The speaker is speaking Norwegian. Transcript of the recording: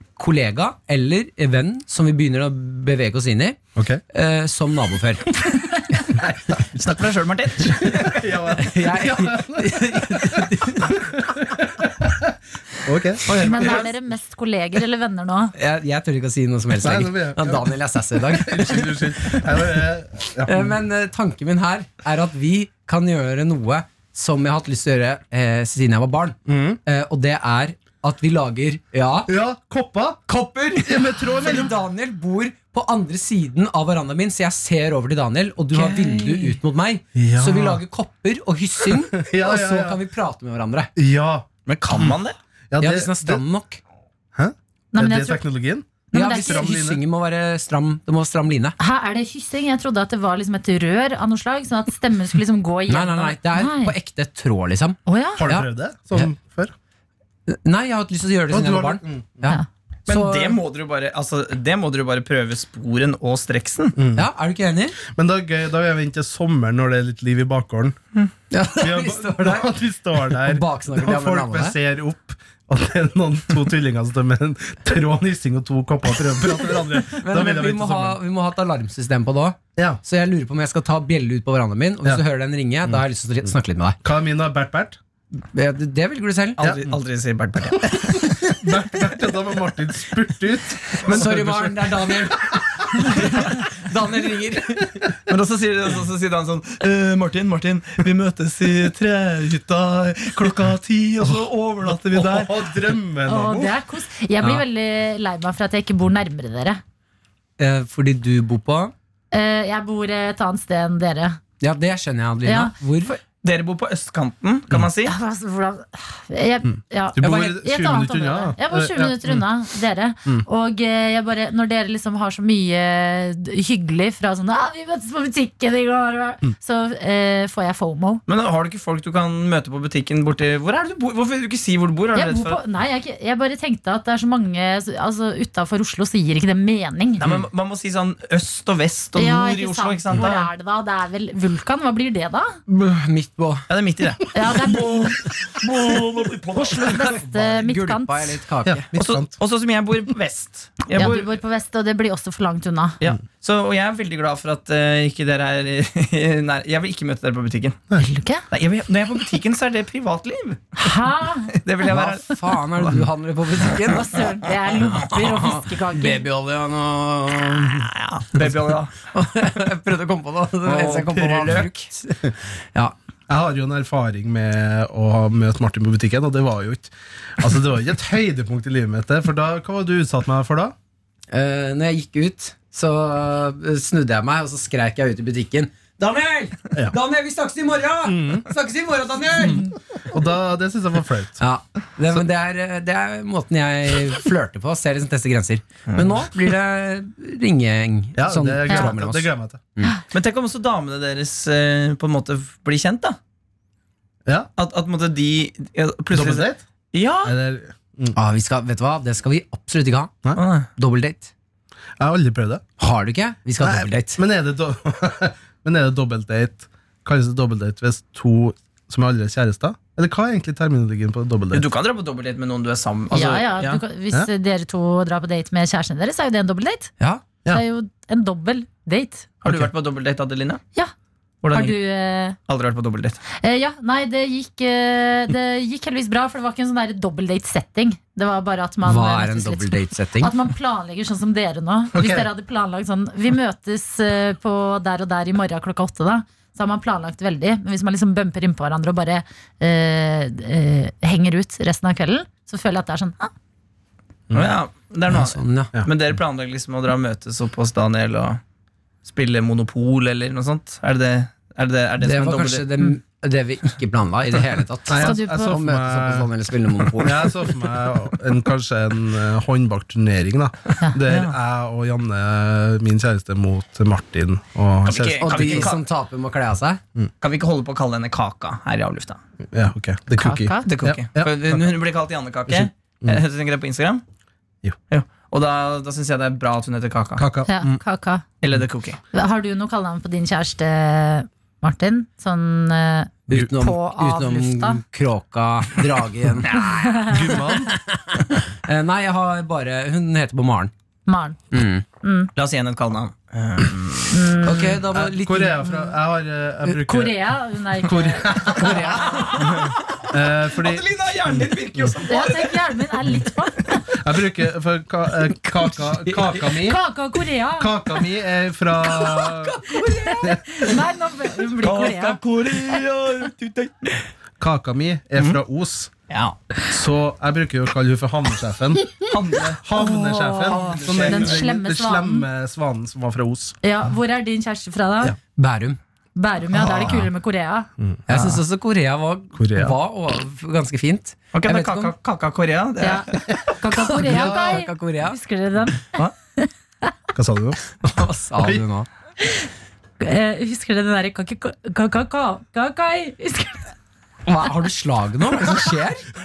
kollega eller venn som vi begynner å bevege oss inn i, Ok. eh, som nabo før. Snakk for deg sjøl, Martin. Ja, Jeg, ok. Men er dere mest kolleger eller venner nå? jeg, jeg tør ikke å si noe som helst Nei, lenger. nå blir jeg- Ja, Daniel er sassy i dag. Unnskyld, unnskyld. Jeg bare- Eh, ja. Men eh, tanken min her er at vi kan gjøre noe som jeg har hatt lyst til å gjøre eh, siden jeg var barn. Mm. Eh, og det er at vi lager Ja, Ja, koppa kopper! med tråd Fordi mellom Daniel bor på andre siden av verandaen min, så jeg ser over til Daniel, og du har Gøy. vindu ut mot meg. Ja. Så vi lager kopper og hyssing, Ja, og ja, så ja. kan vi prate med hverandre. Ja. Men kan man det? Ja, det- Hvis den er stram nok. Nei, Er men det jeg tror, teknologien? Nei, Ja, men det er hvis ikke- hyssingen må være stram, det må være stram line. her er det hyssing. Jeg trodde at det var liksom et rør av noe slag, sånn at stemmen skulle liksom gå Nei, igjennom. nei, nei, det er på ekte tråd, liksom. Å ja. Har du Ja. prøvd det? Som før? Nei, jeg har hatt lyst til å gjøre det Å, siden du jeg var har- barn. mm. Ja. Men Så- det må dere jo bare, altså, det må dere jo bare prøve sporen og streksen. Mm. Ja, er du ikke enig? Men da er det gøy, da vil jeg vente til sommeren når det er litt liv i bakgården. Ja, Vi har- vi står der At vi står der og baksnakker de Da andre folk bare damene. ser opp at det er noen to tvillinger som står med en tråd nissing og to kopper og prøver å prate med hverandre. Da Men, vil men jeg vi, vente må til ha, sommeren. vi må ha et alarmsystem på det òg. Ja. Så jeg lurer på om jeg skal ta bjelle ut på verandaen min. Og hvis Ja. du hører den ringe, da har jeg lyst til å snakke litt med deg. Hva er min da? Bert-Bert? Eh, Det, det velger du selv. Aldri, aldri si Bert Bert. ja. Bert-Bert, Da må Martin spurte ut. Men sorry, Maren, det er Daniel. Daniel ringer. Men også sier, også, så sier han sånn «Eh, Martin, Martin, vi møtes i trehytta klokka ti, og så overnatter vi der. Å, drømmen Å, om det er kos. Jeg blir Ja. veldig lei meg for at jeg ikke bor nærmere dere. Eh, Fordi du bor på Eh, jeg bor eh, et annet sted enn dere. Ja, det skjønner jeg, Adelina. Ja. Hvor? Dere bor på østkanten, kan man si. Ja, men altså, hvordan jeg, Mm. ja. Du bor bare- 20 I et annet minutter område. unna. Eh, Jeg bor 20 minutter unna dere. Mm. Og eh, jeg bare, når dere liksom har så mye d- hyggelig fra sånn ah, 'Vi møttes på butikken i går', Mm. så eh, får jeg fomo. Men har du ikke folk du kan møte på butikken borti Hvor er det du bor? Hvorfor vil du ikke si hvor du bor? Er du Jeg, redd bor for på, at- nei, jeg, er ikke- jeg bare tenkte at det er så mange altså, utafor Oslo, så gir ikke det mening. Nei, men Man må si sånn øst og vest og Ja, nord i ikke Oslo. ikke sant? Hvor Da- er det da? Det er vel Vulkan? Hva blir det, da? Bøh, Midt på. Ja, det er midt i det. Ja, det er Oslos beste Eh, midtkant. Gulpa i litt kake. Ja, Også, midtkant. også som jeg bor på vest. Jeg Ja, bor, du bor på vest, og det blir også for langt unna. ja. Så, og jeg er veldig glad for at eh, ikke dere er i nær Jeg vil ikke møte dere på butikken. Vil du ikke? Nei, jeg vil, når jeg er på butikken, så er det privatliv. Hæ? Det vil jeg Hva være faen er det du handler på butikken? Hva søren, det er lomper og fiskekaker. Babyolje og noe ja, Babyolja. Jeg prøvde å komme på noe. Det eneste jeg kom på var purreløk. Ja. Jeg har jo en erfaring med å ha møtt Martin på butikken, og det var jo ikke Altså det var ikke et høydepunkt i livet mitt. det, For da, Hva var det du utsatt meg for da? Eh, når jeg gikk ut, så eh, snudde jeg meg, og så skreik jeg ut i butikken. Daniel! Ja. Daniel, vi snakkes i morgen! Snakkes i morgen, Daniel! Og da, Det syns jeg var flaut. Ja, det, men det er, eh, det er måten jeg flørter på. Ser liksom tester grenser. Men nå blir det ringegjeng. Ja, sånn, det gleder fra jeg altså. meg mellom til. oss. det gleder jeg meg til. Men tenk om også damene deres eh, på en måte blir kjent, da. Ja, At, at på en måte de ja, Double plutselig date? Ja! Eller, mm. ah, vi skal, vet du hva? Det skal vi absolutt ikke ha. Ah, Dobbeldate. Jeg har aldri prøvd det. Har du ikke? Vi skal ha Nei, dobbeldate. Men er det, do men er det dobbeldate Kalles det dobbeldate hvis to som er allerede kjærester? Eller hva er egentlig terminologien på Jo, dobbeldate? Du kan dra på dobbeltdate med noen du er altså, sammen med. Ja, ja. Du kan, hvis Ja. dere to drar på date med kjærestene deres, er jo det en dobbel date. Ja. Ja. Det er jo en dobbel date. Har du Ok. vært på dobbeltdate, Adeline? Ja. Hvordan Har du gikk det? eh, Aldri vært på dobbeltdate. eh, Ja, nei, det gikk, eh, det gikk heldigvis bra, for det var ikke en sånn der dobbeltdate-setting. Det var bare at man Hva eh, er en møttes litt- dobbeldate-setting? At man planlegger sånn som dere nå. Hvis dere hadde planlagt sånn Vi møtes eh, på der og der i morgen klokka åtte, da. Så har man planlagt veldig. Men hvis man liksom bumper innpå hverandre og bare eh, eh, henger ut resten av kvelden, så føler jeg at det er sånn ah, Ja, det er noe Ja, annet. sånn, ja. Ja. Men dere planlegger liksom å dra og møtes opp hos Daniel og spille Monopol eller noe sånt? Er det det, er det, det, er det, Det som en var kanskje dobbelt- det, det vi ikke planla i det hele tatt. Nei, Skal jeg, du jeg, på- så Å for møtes opp på meg sånn eller spille monopol. Ja, jeg så for meg en, kanskje en eh, håndbakturnering, da. Der jeg og Janne, min kjæreste, mot Martin og Kan vi ikke- kjæresten. Og Kan vi de ikke- som taper, må kle av seg. Kan vi ikke holde på å kalle henne Kaka her i avlufta? Ja, ok. The cookie. kaka. Det kan vi Ja, ikke. ja. For hun- Hun blir kalt Janne-kake. Unnskyld. Mm. Eh, Tenker dere på Instagram? Jo. Og da, da syns jeg det er bra at hun heter Kaka. Kaka. Ja, kaka. Eller The Cookie. Har du noe kallenavn på din kjæreste, Martin? Sånn eh, Utenom, På avlufta. utenom kråka, dragen Gumman. Eh, Nei, jeg har bare Hun heter på Maren. Maren? Mm. La oss gi henne et kallenavn. Ok, da var litt Eh, Korea fra Jeg har eh, jeg bruker, Korea? Hun er ikke Korea. Eh, fordi Adelina, hjernen din virker jo som Ja, tenk, hjernen min er litt på. jeg bruker for ka, eh, kaka, kaka mi Kaka og Korea! Kaka mi er fra Nei, nå blir det Korea. Kaka mi er fra Os, Ja. så jeg bruker jo å kalle hun for havnesjefen. Handle. Havnesjefen. Åh, som den slemme den slemme svanen som var fra Os. Ja, hvor er din kjæreste fra, da? Ja. Bærum. Bærum, ja. Da er det kulere med Korea. Jeg syns også Korea var, Korea. var over- ganske fint. Ok, Jeg da vet ikke Kaka, kaka Korea. Det er. Ja. Kaka Korea, Kai. Kaka Korea. Husker dere den? Hva sa du nå? Hva sa Oi. du nå? Eh, husker dere den derre kaka- kaka kaka Kai? Husker dere den? Hva, har du slag nå? Hva er det som skjer?